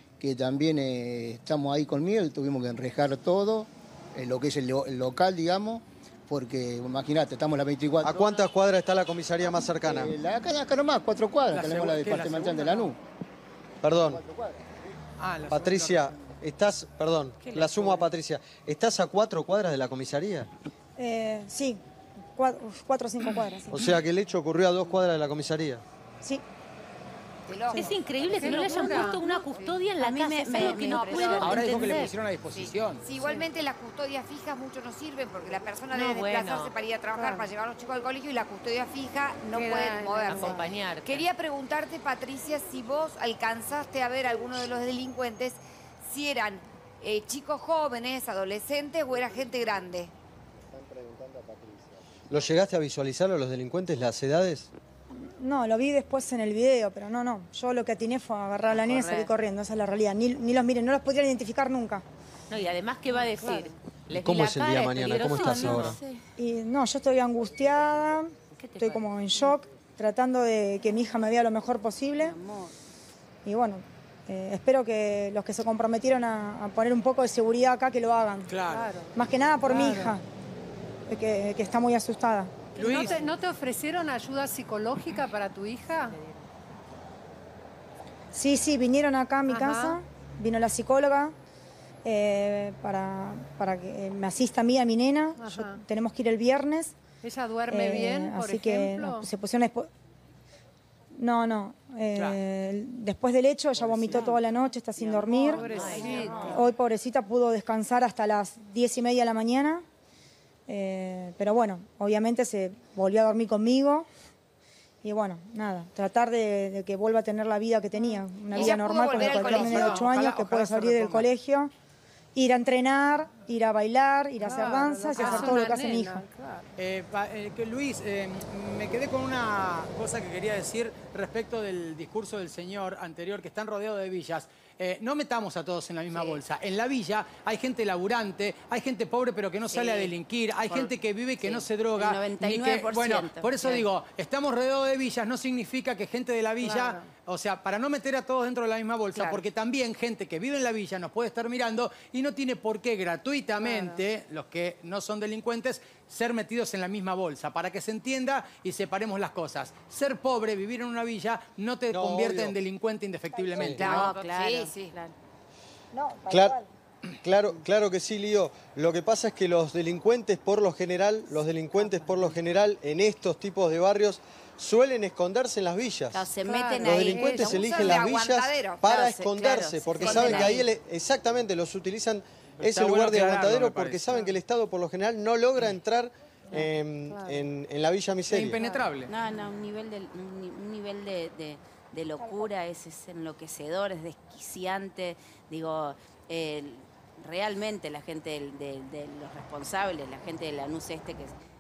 que también eh, estamos ahí con miedo y tuvimos que enrejar todo, eh, lo que es el, lo- el local, digamos, porque imagínate, estamos a las 24 ¿A cuántas cuadras está la comisaría más cercana? eh, la- acá, acá nomás, cuatro cuadras, La tenemos la ¿qué es la departamental de? Lanús. Perdón. Ah, la Patricia, estás, perdón, la sumo a Patricia. ¿Estás a cuatro cuadras de la comisaría? Eh, sí, cuatro, cuatro o cinco cuadras. sí. O sea que el hecho ocurrió a dos cuadras de la comisaría. Sí. Es increíble que no le hayan puesto una custodia en la A casa. me- es algo que no puedo Ahora dijo que le pusieron a disposición. Sí, igualmente las custodias fijas mucho no sirven porque la persona debe desplazarse para ir a trabajar, para llevar a los chicos al colegio y la custodia fija no en- moverse. Acompañarte. Quería preguntarte, Patricia, si vos alcanzaste a ver a alguno de los delincuentes, si eran eh, chicos jóvenes, adolescentes o era gente grande. ¿Lo llegaste a visualizar a los delincuentes, las edades? No, lo vi después en el video, pero no, no. Yo lo que atiné fue agarrar a la nena y salir corriendo. Esa es la realidad. Ni, ni los miren, no los podrían identificar nunca. No, y además, ¿qué va a decir? ¿Cómo la es el cara, día mañana? ¿Cómo estás No, ahora? no sé. Y no, yo estoy angustiada, ¿Qué te estoy como en shock, tratando de que mi hija me vea lo mejor posible. Amor. Y bueno, eh, espero que los que se comprometieron a, a poner un poco de seguridad acá, que lo hagan. Claro. Más que nada por mi hija, que, que está muy asustada. ¿No te, no te ofrecieron ayuda psicológica para tu hija? Sí, sí, vinieron acá a mi Ajá. casa, vino la psicóloga eh, para, para que me asista a mí, a mi nena. Yo- tenemos que ir el viernes. ¿Ella duerme eh, bien, por así que ejemplo? se pusieron No, no. eh, Después del hecho, ella vomitó toda la noche, está sin dormir. Pobrecita. Hoy, pobrecita, pudo descansar hasta las diez y media de la mañana. Eh, pero bueno, obviamente se volvió a dormir conmigo. Y bueno, nada, tratar de, de que vuelva a tener la vida que tenía, una ¿Ella vida normal como volver al cualquier de colegio? 8 años Ojalá- que puede salir del colegio, ir a entrenar, ir a bailar, ir a hacer danzas y hacer hace todo lo una que hace mi hija. claro. Eh, pa- eh, que Luis, eh, me quedé con una cosa que quería decir respecto del discurso del señor anterior, que están rodeados de villas. Eh, no metamos a todos en la misma bolsa. En la villa hay gente laburante, hay gente pobre pero que no sale a delinquir, hay Por- gente que vive y que sí. no se droga. El ni que- 99%, bueno, por eso digo, estamos rodeados de villas, no significa que gente de la villa, Claro. o sea, para no meter a todos dentro de la misma bolsa, Claro. porque también gente que vive en la villa nos puede estar mirando y no tiene por qué gratuitamente, los que no son delincuentes, ser metidos en la misma bolsa, para que se entienda y separemos las cosas. Ser pobre, vivir en una villa, no te No, convierte obvio. en delincuente. Claro. No, claro. Sí, sí. claro. No, Claro, claro, claro que sí, Lío. Lo que pasa es que los delincuentes, por lo general, los delincuentes, por lo general, en estos tipos de barrios, suelen esconderse en las villas. Claro, se Claro. meten Los ahí. delincuentes Ellos eligen las villas para esconderse, porque esconden saben que ahí, ahí. ele- exactamente, los utilizan Ese está lugar bueno de aguantadero porque saben que el Estado, por lo general, no logra entrar eh, Claro. en, en la Villa Es Miseria. impenetrable. No, no, un nivel de, un, ni- un nivel de, de- de locura es, es enloquecedor, es desquiciante. Digo, el- realmente la gente de, los responsables, la gente de la NUS este, que es,